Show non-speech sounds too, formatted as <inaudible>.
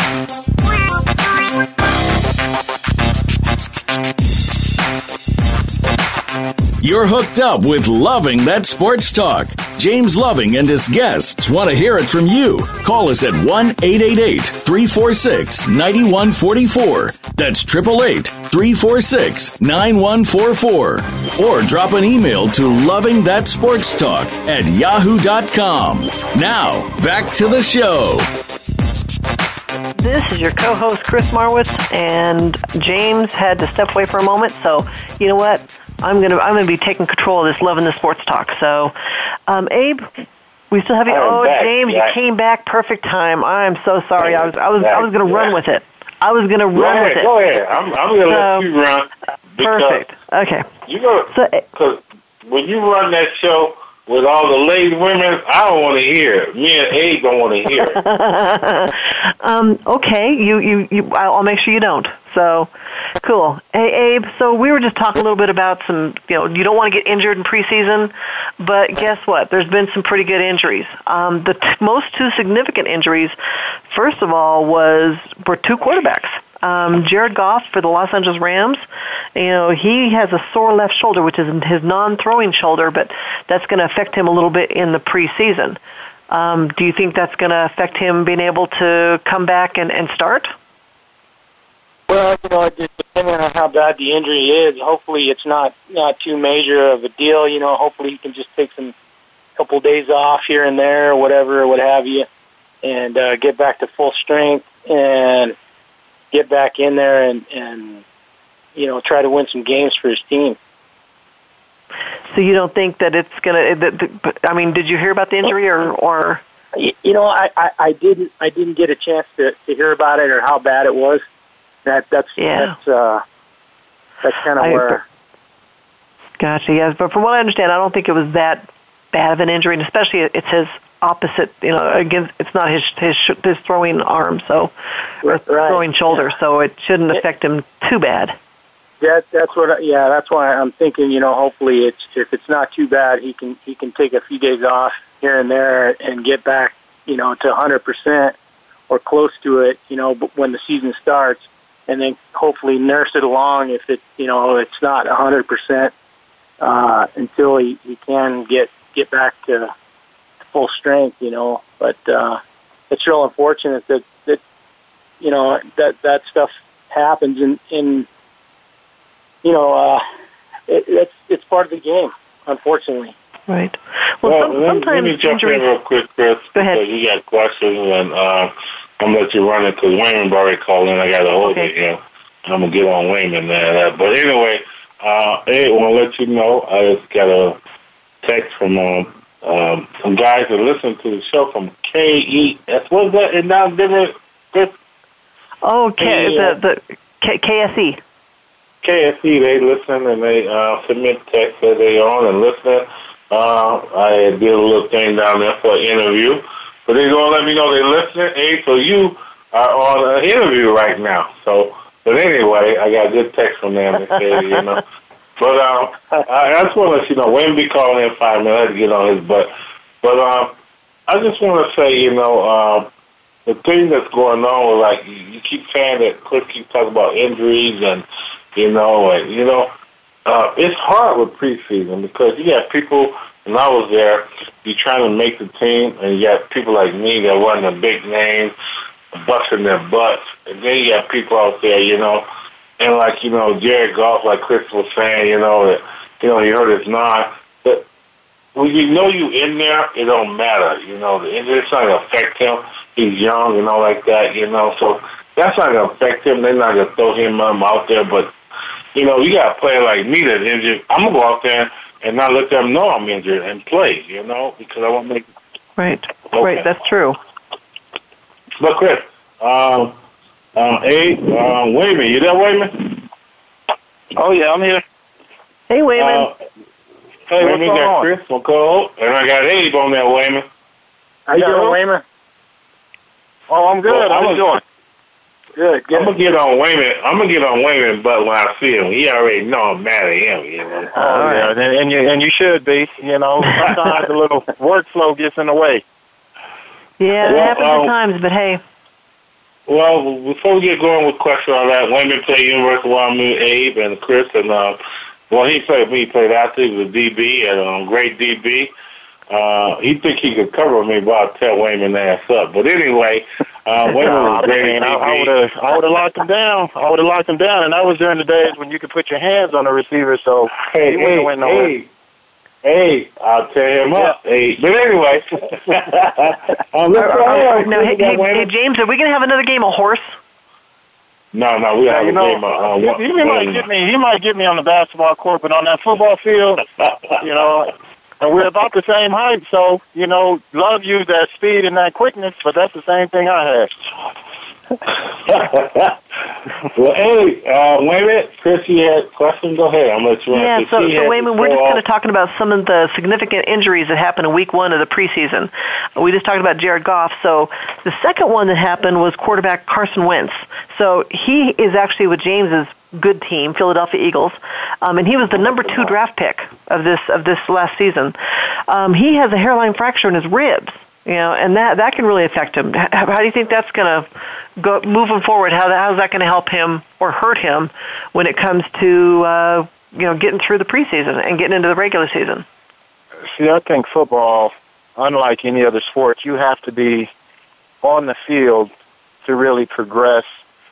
You're hooked up with Loving That Sports Talk. James Loving and his guests want to hear it from you. Call us at 1 888 346 9144. That's 888 346 9144. Or drop an email to Loving That Sports Talk at yahoo.com. Now, back to the show. This is your co-host Chris Marwitz, and James had to step away for a moment. So, you know what? I'm gonna I'm gonna be taking control of this love loving the sports talk. So, um, Abe, we still have you. I'm Oh, back. James, Yeah. you came back perfect time. I'm so sorry. I was I was I was gonna run with it. I was gonna Go run with it. go ahead. I'm, I'm going to let you run. Perfect. Okay. You know, So, when you run that show with all the lady women, I don't want to hear it. Me and Abe don't want to hear <laughs> um, okay, you, you, you, I'll make sure you don't. So, cool. Hey, Abe, so we were just talking a little bit about some, you know, you don't want to get injured in preseason, but guess what? There's been some pretty good injuries. Um, the t- most two significant injuries, first of all, was were two quarterbacks. Um, Jared Goff for the Los Angeles Rams, you know, he has a sore left shoulder, which is his non-throwing shoulder, but that's going to affect him a little bit in the preseason. Um, do you think that's going to affect him being able to come back and, and start? Well, you know, it just depending on how bad the injury is, hopefully it's not not too major of a deal. You know, hopefully he can just take some couple days off here and there, or whatever, or what have you, and uh, get back to full strength and get back in there and and you know try to win some games for his team. So you don't think that it's going to? I mean, did you hear about the injury or or? You you know, I, I, I didn't I didn't get a chance to, to hear about it or how bad it was. That that's Yeah. that's uh, that's kind of where. Gotcha. Yes, but from what I understand, I don't think it was that bad of an injury, and especially it's his opposite. You know, against it's not his his his throwing arm, so or Right. throwing shoulder, so it shouldn't affect him too bad. That that's what I- yeah that's why I'm thinking you know hopefully it's if it's not too bad he can he can take a few days off here and there and get back you know to 100 percent or close to it you know when the season starts and then hopefully nurse it along if it you know it's not a 100 percent uh, until he, he can get get back to full strength you know but uh, it's real unfortunate that that you know that that stuff happens and in you know, uh, it, it's it's part of the game, unfortunately. Right. Well, Well, some, let, me- let sometimes me jump injuries. in real quick, Chris. Go ahead. Because you got questions, and uh, I'm gonna let you run it because Wayman already called in. I got to hold Okay. it. You know, I'm gonna get on Wayman there. Uh, but anyway, uh, hey, I want to let you know I just got a text from um, um, some guys that listen to the show from KES. What's that? And now different. Oh, K, the the K, E. KSE. KSE, they listen and they uh, submit text that they on and listen. Uh, I did a little thing down there for an interview, but they're going to let me know they're listening. Hey, so you are on an interview right now. So, but anyway, I got a good text from them. Okay, you know. <laughs> But um, I, I just want to let you know, Wayne be calling in five minutes to get on his butt. But um, I just want to say, you know, um, the thing that's going on with like you keep saying that Chris keeps talking about injuries and you know and you know uh, it's hard with preseason because you got people and I was there. You're trying to make the team, and you got people like me that run the big names, busting their butts, and then you got people out there, you know, and like you know Jared Goff, like Chris was saying, you know that you know he hurt his nine, but when you know you in there, it don't matter, you know, the injury's not gonna affect him he's young and all like that, you know. So that's not gonna affect him. They're not gonna throw him um, out there. But you know, you got a player like me that's injured. I'm gonna go out there and not let them know I'm injured and play. You know, because I want to make right. Okay. Right, that's true. But Chris, um, um, hey, um, Wayman, you there, Wayman? Oh yeah, I'm here. Hey, Wayman. Uh, hey, Wayman, got Chris on call, and I got Abe on there, Wayman. How you doing, Wayman? Oh, I'm good. Well, How you doing? Good, good. I'm gonna get on Wayman. I'm gonna get on Wayman, but when I see him, he already know I'm mad at him. You know. Oh yeah, and, and you and you should be. You know, <laughs> sometimes the little workflow gets in the way. Yeah, it well, happens um, at times, but hey. Well, before we get going with questions on that, Wayman played University of Wyoming, Abe and Chris, and uh, well, he played me. He played after he was DB and um, great DB. Uh, he think he could cover me, but I'll tell Wayman ass up. But anyway, uh, <laughs> Wayman was great. I, I would have, I would have locked him down. I would have locked him down, and that was during the days when you could put your hands on the receiver. So hey, he hey, went nowhere. Hey. Hey, I'll tear him yeah. up. Hey, but anyway, <laughs> <laughs> um, let's now, hey, hey, hey, James, are we going to have another game of horse? No, no, we yeah, have you a know, game of. Uh, he, he might get me. He might get me on the basketball court, but on that football field, you know, and we're about the same height. So you know, love you that speed and that quickness, but that's the same thing I have. <laughs> well, hey, uh, wait a minute, Chris, you had a question? Go ahead. I'm going to Yeah, so, so wait a minute. We're just kind of talking about some of the significant injuries that happened in week one of the preseason. We just talked about Jared Goff. So the second one that happened was quarterback Carson Wentz. So he is actually with James's good team, Philadelphia Eagles, um, and he was the number two draft pick of this of this last season. Um, he has a hairline fracture in his ribs, you know, and that that can really affect him. How, how do you think that's going to go moving forward? How how's that going to help him or hurt him when it comes to uh, you know getting through the preseason and getting into the regular season? See, I think football, unlike any other sport, you have to be on the field to really progress